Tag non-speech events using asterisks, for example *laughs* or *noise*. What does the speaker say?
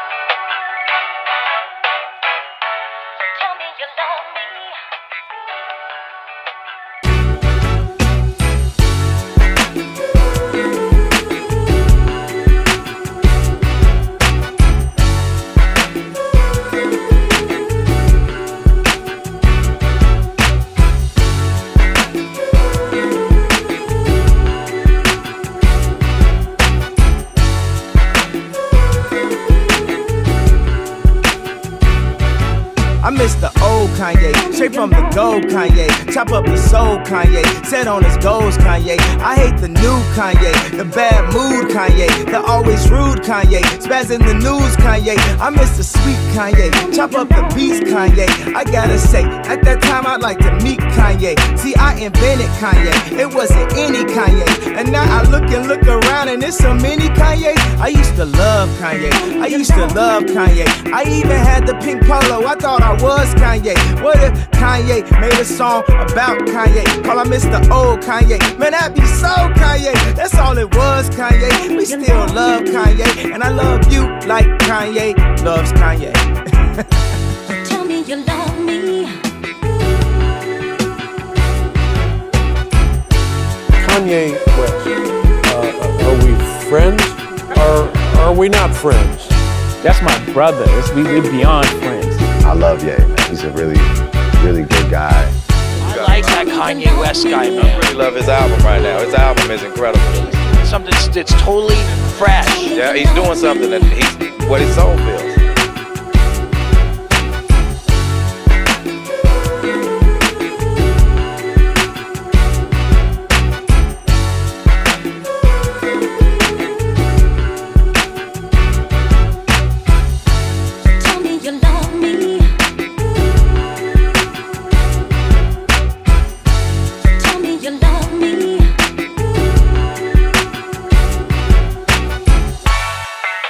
I miss the old Kanye, straight from the gold Kanye. Chop up the soul Kanye, set on his goals Kanye. I hate the new Kanye, the bad mood Kanye, the always rude Kanye, spaz in the news Kanye. I miss the sweet Kanye, chop up the beats Kanye. I gotta say, at that time I'd like to meet Kanye. See, I invented Kanye, it wasn't any Kanye. And now I look and look around and there's so many Kanye. I used to love Kanye, I used to love Kanye. I even had the pink polo, I thought I was Kanye. What if Kanye made a song about Kanye? Call him Mr. old Kanye. Man, that'd be so Kanye. That's all it was, Kanye. We still love Kanye, and I love you like Kanye loves Kanye. *laughs* Tell me you love me. Kanye West, uh, are we friends or are we not friends? That's my brother. It's, we, we're beyond friends. I love Ye, man. He's a really, really good guy. I like that Kanye West guy, man. I really love his album right now. His album is incredible. Something that's, that's totally fresh. Yeah, he's doing something that he's what his soul feels.